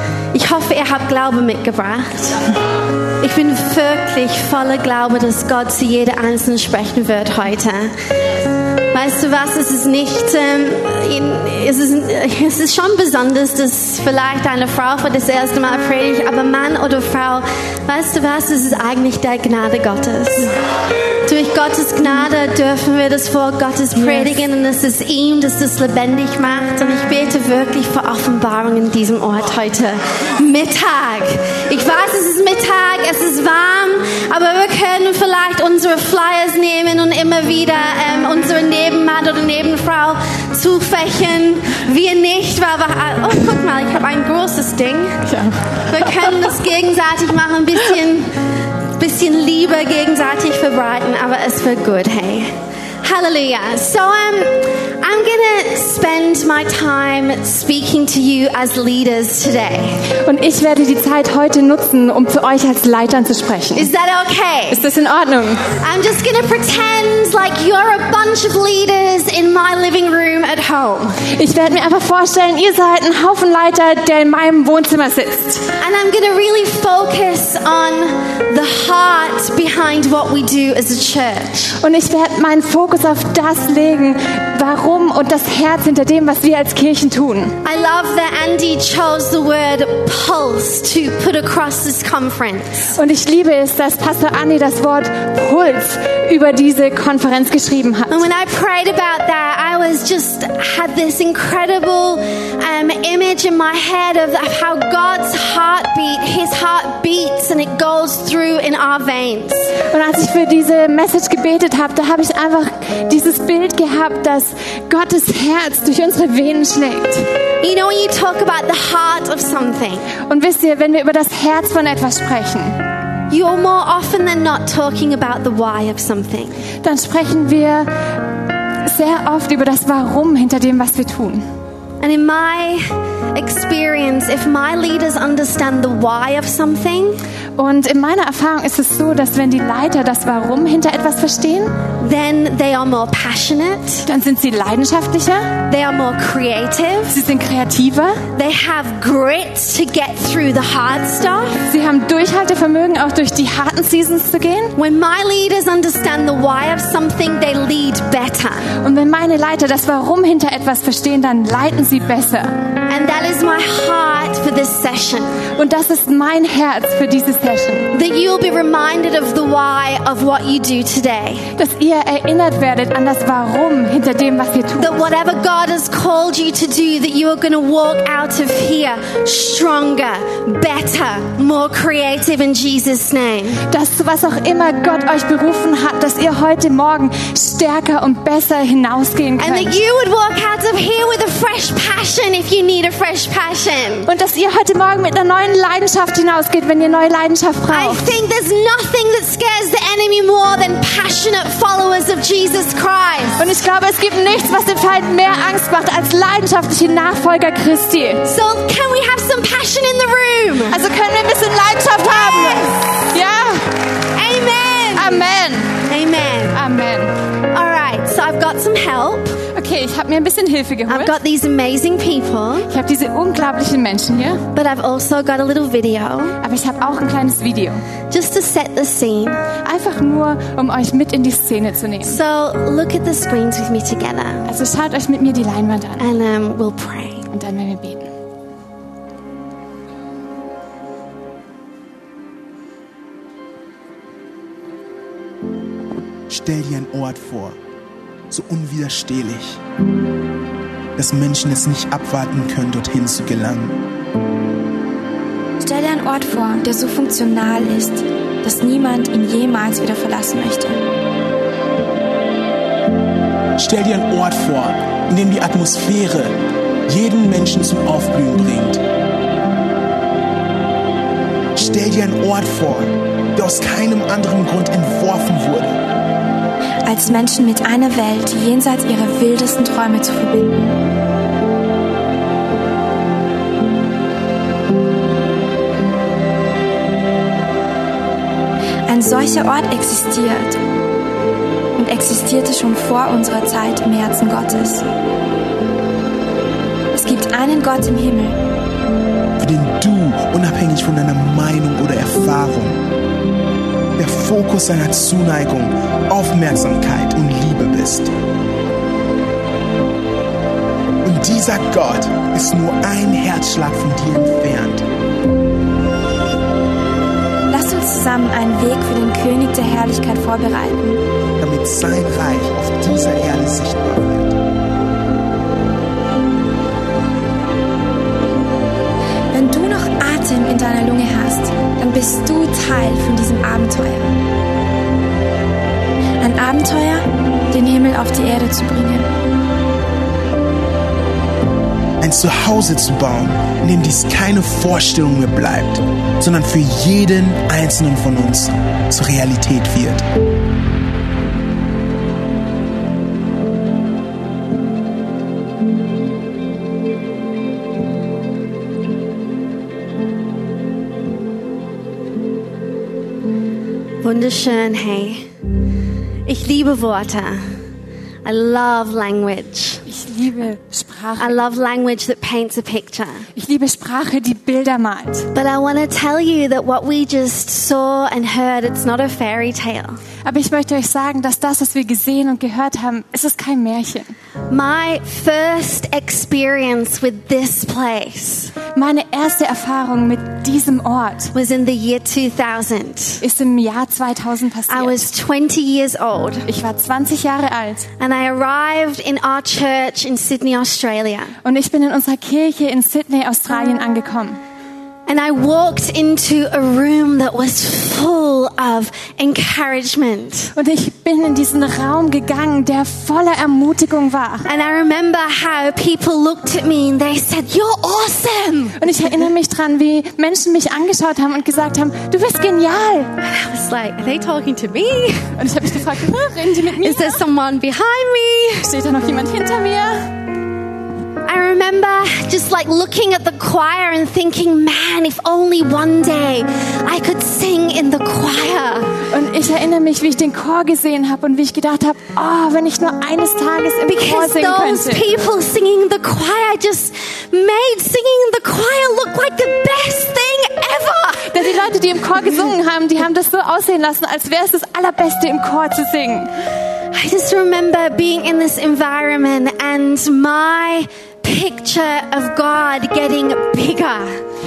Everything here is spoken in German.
Ich hoffe, ihr habt Glaube mitgebracht. Ich bin wirklich voller Glaube, dass Gott zu jeder Einzelnen sprechen wird heute. Weißt du was, es ist nicht, ähm, in- es, ist, es ist schon besonders, dass vielleicht eine Frau für das erste Mal predigt, aber Mann oder Frau, weißt du was, es ist eigentlich der Gnade Gottes. Durch Gottes Gnade dürfen wir das Wort Gottes predigen und es ist ihm, dass das lebendig macht. Und ich bete wirklich für Offenbarung in diesem Ort heute. Mittag. Ich weiß, es ist Mittag, es ist warm, aber wir können vielleicht unsere Flyers nehmen und immer wieder ähm, unsere Nebenmann oder Nebenfrau zufächen. Wir nicht, weil wir... Oh, guck mal, ich habe ein großes Ding. Wir können das gegenseitig machen, ein bisschen bisschen Liebe gegenseitig verbreiten, aber es wird gut, hey. Hallelujah. So um, I'm going to spend my time speaking to you as leaders today. Und ich werde die Zeit heute nutzen, um zu euch als Leitern zu sprechen. Is that okay? Ist das in Ordnung? I'm just going to pretend like you're a bunch of leaders in my living room at home. Ich werde mir einfach vorstellen, ihr seid ein Haufen Leiter, der in meinem Wohnzimmer sitzt. And I'm going to really focus on the heart behind what we do as a church. Und ich werde meinen Fokus auf das legen, warum und das Herz hinter dem, was wir als Kirchen tun. I love that Andy chose the word pulse to put across this conference. Und ich liebe es, dass Pastor Anni das Wort Puls über diese Konferenz geschrieben hat. And when I prayed about that, I was just had this incredible um, image in my head of how God's heartbeat, His heart beats and it goes through in our veins. Und als ich für diese Message gebetet habe, da habe ich einfach dieses Bild gehabt, dass Gottes Herz durch unsere Venen schlägt. You know, when you talk about the heart of something, Und wisst ihr, wenn wir über das Herz von etwas sprechen, you're more often than not talking about the why of something. dann sprechen wir sehr oft über das Warum hinter dem, was wir tun. And in my experience, if my leaders understand the why of something, Und in meiner Erfahrung ist es so, dass wenn die Leiter das Warum hinter etwas verstehen, then they are more passionate, dann sind sie leidenschaftlicher, they are more creative. sie sind kreativer, They have grit to get through the hard stuff. sie haben Durchhaltevermögen, auch durch die harten Seasons zu gehen. When my leaders understand the why of something, they lead better. Und wenn meine Leiter das Warum hinter etwas verstehen, dann leiten sie besser. And that is my heart for this session. Und das ist mein Herz für diese Session, That you'll be reminded of the why of what you do today. dass ihr erinnert werdet an das Warum hinter dem, was ihr tut. That whatever God has called you to do, that you are going to walk out of here stronger, better, more creative in Jesus' name. dass zu was auch immer Gott euch berufen hat, dass ihr heute Morgen stärker und besser hinausgehen And that könnt. you would walk out of here with a fresh passion if you need a fresh passion. Und dass ihr heute Morgen mit einer neuen Leidenschaft hinausgeht, wenn ihr neue Leidenschaft I braucht. think there's nothing that scares the enemy more than passionate followers of Jesus Christ. Und ich glaube, es gibt nichts, was dem Feind mehr Angst macht als leidenschaftliche Nachfolger Christi. So, can we have some passion in the room? Also können wir ein bisschen Leidenschaft haben. Ja. Amen. Amen. Amen. Amen. All right, so I've got some help. Okay, ich habe mir ein bisschen Hilfe I've geholt. got these amazing people, Ich habe diese unglaublichen Menschen hier, but I've also got a little video aber ich habe auch ein kleines Video. just to set the scene. Einfach nur, um euch mit in die Szene zu nehmen. So, look at the screens with me together Also schaut euch mit mir die Leinwand an. and um, we'll pray. Und dann werden wir beten. Stell dir einen Ort vor, so unwiderstehlich, dass Menschen es nicht abwarten können, dorthin zu gelangen. Stell dir einen Ort vor, der so funktional ist, dass niemand ihn jemals wieder verlassen möchte. Stell dir einen Ort vor, in dem die Atmosphäre jeden Menschen zum Aufblühen bringt. Stell dir einen Ort vor, der aus keinem anderen Grund entworfen wurde. Als Menschen mit einer Welt jenseits ihrer wildesten Träume zu verbinden. Ein solcher Ort existiert und existierte schon vor unserer Zeit im Herzen Gottes. Es gibt einen Gott im Himmel, für den du, unabhängig von deiner Meinung oder Erfahrung, der Fokus deiner Zuneigung, Aufmerksamkeit und Liebe bist. Und dieser Gott ist nur ein Herzschlag von dir entfernt. Lasst uns zusammen einen Weg für den König der Herrlichkeit vorbereiten. damit sein Reich auf dieser Erde sichtbar wird. Wenn du noch Atem in deiner Lunge hast, dann bist du Teil von diesem Abenteuer. Ein Abenteuer, den Himmel auf die Erde zu bringen. Ein Zuhause zu bauen, in dem dies keine Vorstellung mehr bleibt, sondern für jeden einzelnen von uns zur Realität wird. Wunderschön, hey. Ich liebe Worte. I love language. Ich liebe I Sprache. love language that paints a picture. Ich liebe Sprache, die Bilder malt. But I want to tell you that what we just saw and heard, it's not a fairy tale. Aber ich möchte euch sagen, dass das, was wir gesehen und gehört haben, es ist kein Märchen. My first experience with this place Meine erste Erfahrung mit diesem Ort was in the year 2000. ist im Jahr 2000 I passiert. was 20 years old Ich war 20 Jahre alt and I arrived in our church in Sydney, Australia. und ich bin in unserer Kirche in Sydney, Australien angekommen. And I walked into a room that was full of encouragement. Und ich bin in diesen Raum gegangen, der voller Ermutigung war. And I remember how people looked at me and they said, You're awesome! Und ich erinnere mich dran, wie Menschen mich angeschaut haben und gesagt haben, du bist genial. I was like, Are they talking to me? Und ich habe mich gefragt, "Ah, reden die mit mir? Is there someone behind me? Steht da noch jemand hinter mir? I remember just like looking at the choir and thinking, man, if only one day I could sing in the choir. Und ich erinnere mich, wie ich den Chor gesehen habe und wie ich gedacht habe, oh, wenn ich nur eines Tages im Chor Because singen those könnte. people singing the choir just made singing in the choir look like the best thing ever. Denn die Leute, die im Chor gesungen haben, die haben das so aussehen lassen, als wäre es das Allerbeste im Chor zu singen. I just remember being in this environment and my picture of God getting bigger.